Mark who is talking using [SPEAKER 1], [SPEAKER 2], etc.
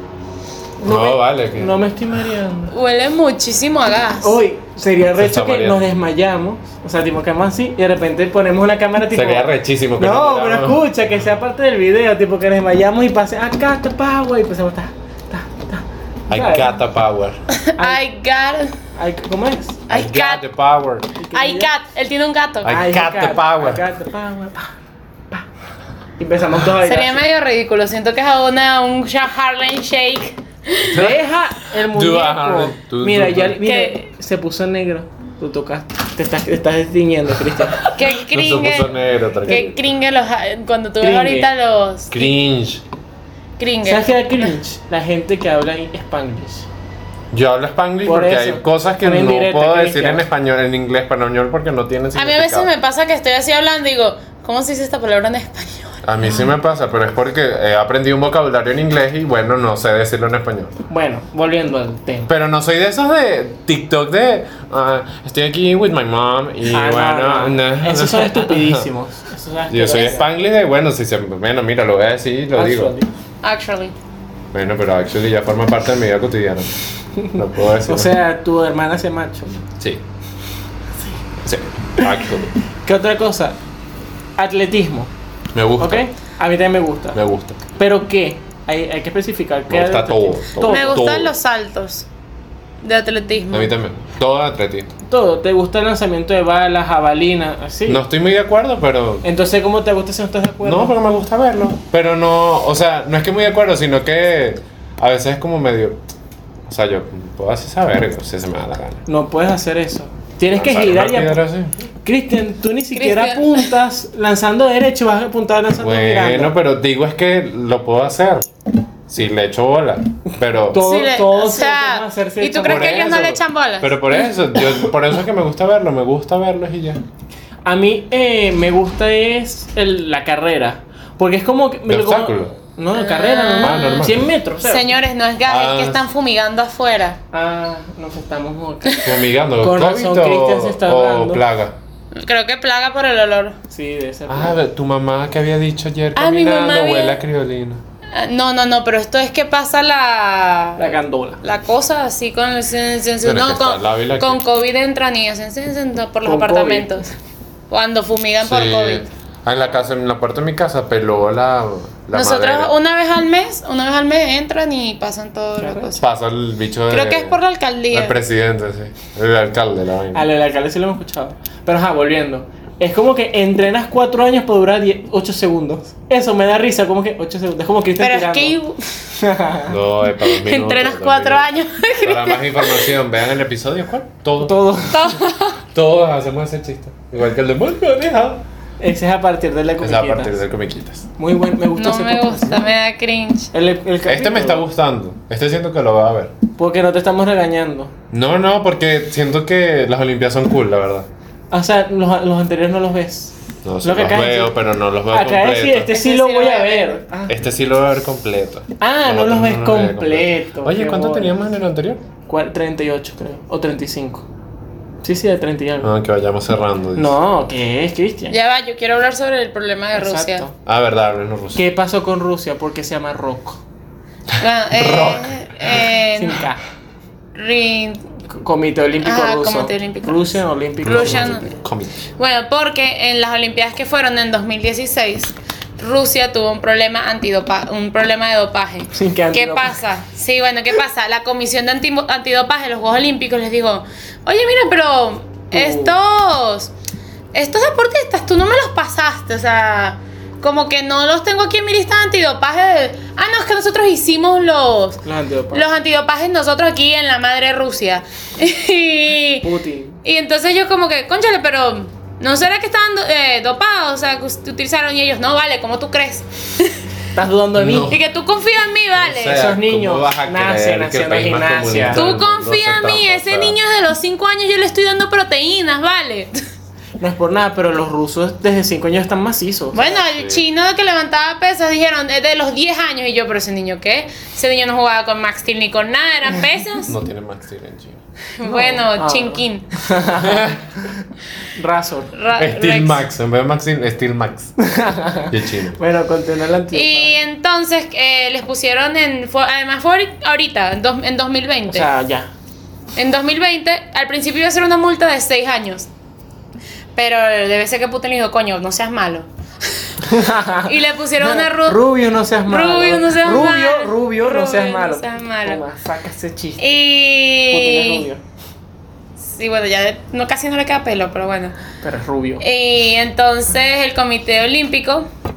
[SPEAKER 1] No, vale, que-
[SPEAKER 2] No me estoy mareando.
[SPEAKER 3] Huele muchísimo a gas.
[SPEAKER 2] Hoy sería
[SPEAKER 1] Se está
[SPEAKER 2] recho que
[SPEAKER 1] mareando.
[SPEAKER 2] nos desmayamos, o sea, tipo que vamos así y de repente ponemos una cámara tipo.
[SPEAKER 1] Sería rechísimo que
[SPEAKER 2] No,
[SPEAKER 1] nos
[SPEAKER 2] pero
[SPEAKER 1] miráramos.
[SPEAKER 2] escucha, que sea parte del video, tipo que nos desmayamos y pase acá, tapa agua y empezamos ta, ta, ta.
[SPEAKER 1] I
[SPEAKER 2] ¿Sabes?
[SPEAKER 1] got the power.
[SPEAKER 3] Ay, gat.
[SPEAKER 2] Ay, ¿Cómo es?
[SPEAKER 3] Ay,
[SPEAKER 1] I got
[SPEAKER 3] gat.
[SPEAKER 1] the power.
[SPEAKER 3] Ay, gat. Él tiene un gato.
[SPEAKER 1] Ay, got the power.
[SPEAKER 2] I got the power. Pa, pa. Y empezamos todos a bailar
[SPEAKER 3] Sería
[SPEAKER 2] así.
[SPEAKER 3] medio ridículo. Siento que es a una, un Sha- Harlem Shake.
[SPEAKER 2] Deja el muñeco.
[SPEAKER 1] ajá, tú-
[SPEAKER 2] Mira,
[SPEAKER 1] tú-
[SPEAKER 2] ya
[SPEAKER 1] tú.
[SPEAKER 2] mira,
[SPEAKER 3] ¿Qué?
[SPEAKER 2] se puso negro. Tú tocaste. Te estás, te estás tiñendo, Cristian.
[SPEAKER 3] Que
[SPEAKER 1] No se puso
[SPEAKER 3] cringe.
[SPEAKER 1] negro,
[SPEAKER 3] Que
[SPEAKER 1] tranquilo.
[SPEAKER 3] cringe los. ah, Cuando tú ves
[SPEAKER 2] Cringe.
[SPEAKER 3] ahorita los.
[SPEAKER 1] Cringe.
[SPEAKER 2] ¿Sabes qué
[SPEAKER 3] Cringe.
[SPEAKER 2] da cringe? La gente que habla en spanglish.
[SPEAKER 1] Yo hablo spanglish
[SPEAKER 2] Por
[SPEAKER 1] porque
[SPEAKER 2] eso.
[SPEAKER 1] hay cosas que
[SPEAKER 2] Una
[SPEAKER 1] no
[SPEAKER 2] indirecta,
[SPEAKER 1] puedo
[SPEAKER 2] Cristian.
[SPEAKER 1] decir en español, en inglés, español, porque no tienen
[SPEAKER 3] A mí a veces
[SPEAKER 1] significado.
[SPEAKER 3] me pasa que estoy así hablando y digo, ¿cómo se dice esta palabra en español?
[SPEAKER 1] A mí sí me pasa, pero es porque he aprendido un vocabulario en inglés y bueno, no sé decirlo en español.
[SPEAKER 2] Bueno, volviendo al tema.
[SPEAKER 1] Pero no soy de esos de TikTok de ah, estoy aquí with my mom y
[SPEAKER 2] Ah, no,
[SPEAKER 1] bueno,
[SPEAKER 2] no.
[SPEAKER 1] no.
[SPEAKER 2] Esos son estupidísimos. Esos son
[SPEAKER 1] Yo soy
[SPEAKER 2] asquerosos.
[SPEAKER 1] spanglish de bueno, si se, bueno, mira, lo voy a decir,
[SPEAKER 2] Ah,
[SPEAKER 1] lo digo.
[SPEAKER 2] Actually.
[SPEAKER 3] Actually.
[SPEAKER 1] Bueno, pero actually ya forma parte de mi vida cotidiana. No puedo decir.
[SPEAKER 2] O sea, tu hermana se macho.
[SPEAKER 1] sí. Sí, actually.
[SPEAKER 2] ¿Qué otra cosa? Atletismo.
[SPEAKER 1] Me gusta.
[SPEAKER 2] ¿Ok? A mí también me gusta.
[SPEAKER 1] Me gusta.
[SPEAKER 2] ¿Pero qué? Hay, hay que especificar. ¿qué
[SPEAKER 1] gusta
[SPEAKER 2] atletismo?
[SPEAKER 1] todo, todo.
[SPEAKER 3] Me
[SPEAKER 1] Todo.
[SPEAKER 3] gustan los saltos de atletismo.
[SPEAKER 1] A mí también. Todo atletismo.
[SPEAKER 2] Todo. ¿Te gusta el lanzamiento de balas, jabalina, así?
[SPEAKER 1] No estoy muy de acuerdo, pero
[SPEAKER 2] Entonces, ¿cómo te gusta si no estás de acuerdo?
[SPEAKER 1] No, pero me gusta verlo. Pero no, o sea, no es que muy de acuerdo, sino que a veces es como medio. O sea, yo puedo así saber si se me da la gana.
[SPEAKER 2] No puedes hacer eso. Tienes que
[SPEAKER 1] O sea,
[SPEAKER 2] girar y
[SPEAKER 1] no girar
[SPEAKER 2] apuntar.
[SPEAKER 1] así.
[SPEAKER 2] Cristian, tú ni siquiera
[SPEAKER 3] Cristian.
[SPEAKER 2] apuntas lanzando derecho, vas a apuntar lanzando
[SPEAKER 1] Bueno,
[SPEAKER 2] girando.
[SPEAKER 1] pero digo es que lo puedo hacer. Si le echo bola. Pero.
[SPEAKER 2] Todo-
[SPEAKER 3] Sí, le-
[SPEAKER 2] todos
[SPEAKER 3] o sea,
[SPEAKER 2] podemos hacer
[SPEAKER 3] ¿Y tú
[SPEAKER 2] ciertas
[SPEAKER 3] crees
[SPEAKER 1] por
[SPEAKER 3] que ellos no
[SPEAKER 1] eso-
[SPEAKER 3] le echan bolas?
[SPEAKER 1] Pero por eso, yo- por eso es que me gusta verlo, me gusta verlos y ya.
[SPEAKER 2] A mí eh, me gusta es el- la carrera. Porque es como... que-
[SPEAKER 1] ¿De
[SPEAKER 2] como-
[SPEAKER 1] obstáculo?
[SPEAKER 2] No, de carrera,
[SPEAKER 1] Ah,
[SPEAKER 2] normal.
[SPEAKER 1] normal.
[SPEAKER 2] 100 metros. ¿sabes?
[SPEAKER 3] Señores, no es gas, es
[SPEAKER 1] Ah.
[SPEAKER 3] que están fumigando afuera.
[SPEAKER 2] Ah, nos estamos mocando.
[SPEAKER 1] Fumigando.
[SPEAKER 2] Con
[SPEAKER 1] ¿COVID
[SPEAKER 2] razón, Cristian se está
[SPEAKER 1] o
[SPEAKER 2] hablando.
[SPEAKER 1] plaga?
[SPEAKER 3] Creo que plaga por el olor.
[SPEAKER 2] Sí, de esa.
[SPEAKER 1] Ah, tu mamá que había dicho ayer
[SPEAKER 3] Ah, mi
[SPEAKER 1] caminando
[SPEAKER 3] mamá había-
[SPEAKER 1] huele a criolina.
[SPEAKER 3] Ah, No, no, no, pero esto es que pasa la...
[SPEAKER 2] la gandola.
[SPEAKER 3] la cosa así con el sen- sen- sen-
[SPEAKER 1] Pero es
[SPEAKER 3] no,
[SPEAKER 1] que está
[SPEAKER 3] con,
[SPEAKER 1] la vela
[SPEAKER 3] con
[SPEAKER 1] aquí.
[SPEAKER 3] COVID entran niños sen- sen- sen- por los
[SPEAKER 2] Con
[SPEAKER 3] apartamentos. Cuando fumigan por
[SPEAKER 1] Sí.
[SPEAKER 3] COVID.
[SPEAKER 1] Ah, en la casa, en la puerta de mi casa peló la, la
[SPEAKER 3] Nosotros
[SPEAKER 1] madera.
[SPEAKER 3] una vez al mes, una vez al mes entran y pasan todas las cosas.
[SPEAKER 1] Pasa el bicho de...
[SPEAKER 3] Creo que es por la
[SPEAKER 1] El
[SPEAKER 3] alcaldía.
[SPEAKER 1] presidente, sí. El alcalde, la vaina.
[SPEAKER 2] A la alcalde sí lo hemos escuchado. Pero ajá, volviendo. Es como que entrenas 4 años para durar 8 segundos. Eso me da risa, como que 8 segundos. Es como Cristian
[SPEAKER 3] Pero es
[SPEAKER 2] tirando.
[SPEAKER 3] que
[SPEAKER 1] No, es para dos minutos,
[SPEAKER 3] entrenas
[SPEAKER 1] dos
[SPEAKER 3] cuatro
[SPEAKER 1] minutos.
[SPEAKER 3] años.
[SPEAKER 1] Para más información, vean el episodio, ¿cuál? Todos,
[SPEAKER 2] Todo.
[SPEAKER 1] todos hacemos ese chiste. Igual que el de Montaneja.
[SPEAKER 2] Ese es a partir de la
[SPEAKER 1] Es
[SPEAKER 2] comiquita.
[SPEAKER 1] a partir de comiquitas.
[SPEAKER 2] Muy bueno, me gustó
[SPEAKER 3] No
[SPEAKER 2] ese
[SPEAKER 3] me
[SPEAKER 2] podcast.
[SPEAKER 3] gusta, me da cringe.
[SPEAKER 2] El, el
[SPEAKER 1] Este
[SPEAKER 2] capítulo.
[SPEAKER 1] me está gustando. Este siento que lo va a ver.
[SPEAKER 2] Porque no te estamos regañando.
[SPEAKER 1] No, no, porque siento que las Olimpiadas son cool, la verdad.
[SPEAKER 2] Ah, O sea, los, los anteriores no los ves.
[SPEAKER 1] No sé,
[SPEAKER 2] Lo que
[SPEAKER 1] los
[SPEAKER 2] acá es-
[SPEAKER 1] veo, pero no los veo
[SPEAKER 2] Acá
[SPEAKER 1] completos.
[SPEAKER 2] es sí, este sí lo voy a ver. Ah,
[SPEAKER 1] Este sí lo voy a ver completo.
[SPEAKER 2] Ah, no
[SPEAKER 1] Los
[SPEAKER 2] los
[SPEAKER 1] otros
[SPEAKER 2] ves
[SPEAKER 1] veía
[SPEAKER 2] completo,
[SPEAKER 1] Oye,
[SPEAKER 2] qué
[SPEAKER 1] ¿cuánto
[SPEAKER 2] bolas.
[SPEAKER 1] teníamos en el anterior?
[SPEAKER 2] cuar- 38 creo. O 35. Sí, sí, de 30 y algo.
[SPEAKER 1] Ah, que vayamos cerrando. dice.
[SPEAKER 2] No, ¿qué es, Cristian?
[SPEAKER 3] Ya va, yo quiero hablar sobre el problema de
[SPEAKER 2] Exacto.
[SPEAKER 3] Rusia.
[SPEAKER 1] Ah, verdad, háblenos ruso.
[SPEAKER 2] ¿Qué pasó con Rusia? ¿Por qué se llama Rock?
[SPEAKER 3] Bueno, eh,
[SPEAKER 1] Rock.
[SPEAKER 3] eh,
[SPEAKER 2] Sin K.
[SPEAKER 3] rin-
[SPEAKER 2] C- Comité Olímpico
[SPEAKER 3] Ah,
[SPEAKER 2] Ruso.
[SPEAKER 3] Comité Olímpico
[SPEAKER 2] Russian Olympic
[SPEAKER 3] Russian-
[SPEAKER 2] Committee.
[SPEAKER 1] Comic.
[SPEAKER 3] Bueno, porque en las Olimpiadas que fueron en 2016, Rusia tuvo un problema antidopa un problema de dopaje.
[SPEAKER 2] Sí, que
[SPEAKER 3] ¿Qué
[SPEAKER 2] antidopaje.
[SPEAKER 3] pasa? Sí, bueno, ¿qué pasa? La Comisión de Anti- Antidopaje de los Juegos Olímpicos les dijo, oye, mira,
[SPEAKER 2] Uh.
[SPEAKER 3] pero estos, estos deportistas tú no me los pasaste, o sea, como que no los tengo aquí en mi lista de antidopaje. Ah, no, es que nosotros hicimos los...
[SPEAKER 2] Los antidopaje.
[SPEAKER 3] Los antidopajes nosotros aquí en la madre Rusia. Y,
[SPEAKER 2] Putin.
[SPEAKER 3] y entonces yo como que, conchale, pero ¿no será que estaban do- eh, dopados? O sea, que us- utilizaron y ellos, no, vale, como tú crees?
[SPEAKER 2] ¿Estás dudando de mí?
[SPEAKER 1] No.
[SPEAKER 3] Y que tú confías en mí, vale.
[SPEAKER 1] O sea,
[SPEAKER 2] Esos
[SPEAKER 1] ¿cómo
[SPEAKER 2] niños
[SPEAKER 1] vas a
[SPEAKER 2] nacen
[SPEAKER 1] creer que el
[SPEAKER 2] haciendo
[SPEAKER 1] país más
[SPEAKER 2] gimnasia.
[SPEAKER 1] comunista del
[SPEAKER 3] tú
[SPEAKER 1] mundo
[SPEAKER 3] confía en
[SPEAKER 1] hace
[SPEAKER 3] mí,
[SPEAKER 1] trampa?
[SPEAKER 3] ese
[SPEAKER 1] O sea,
[SPEAKER 3] niño es de los 5 años, yo le estoy dando proteínas, vale.
[SPEAKER 2] No es por nada, pero los rusos desde 5 años están macizos.
[SPEAKER 3] Bueno, el
[SPEAKER 1] Sí.
[SPEAKER 3] chino que levantaba pesas dijeron, es de los 10 años. Y yo, pero ese niño, ¿qué? Ese niño no jugaba con Max Steel ni con nada, eran pesas.
[SPEAKER 1] No tiene más estilo en China.
[SPEAKER 3] Bueno,
[SPEAKER 2] Ah.
[SPEAKER 3] chinquín.
[SPEAKER 2] Razor.
[SPEAKER 3] Ra-
[SPEAKER 1] Steel
[SPEAKER 3] Rex.
[SPEAKER 1] Max, en vez de Max Steel, Steel Max. De China.
[SPEAKER 2] Bueno, continúa el
[SPEAKER 3] Y
[SPEAKER 2] antidopaje.
[SPEAKER 3] entonces eh, les pusieron en. fue- además, fue ahorita, en, dos- en 2020.
[SPEAKER 2] O sea, ya.
[SPEAKER 3] En 2020, al principio iba a ser una multa de 6 años. Pero debe ser que Putin le dijo, coño, no seas malo. y le pusieron una ru-
[SPEAKER 2] Rubio, no seas malo.
[SPEAKER 3] Rubio, no seas
[SPEAKER 2] rubio,
[SPEAKER 3] malo.
[SPEAKER 2] Rubio, no seas
[SPEAKER 3] Rubio, no
[SPEAKER 2] malo.
[SPEAKER 3] seas malo.
[SPEAKER 2] Toma, saca ese chiste.
[SPEAKER 3] Eh,
[SPEAKER 2] Putin es
[SPEAKER 3] Y.
[SPEAKER 2] rubio.
[SPEAKER 3] Sí, bueno, ya de- no, casi no le queda pelo, pero bueno.
[SPEAKER 2] Pero es rubio.
[SPEAKER 3] eh, Y entonces el Comité Olímpico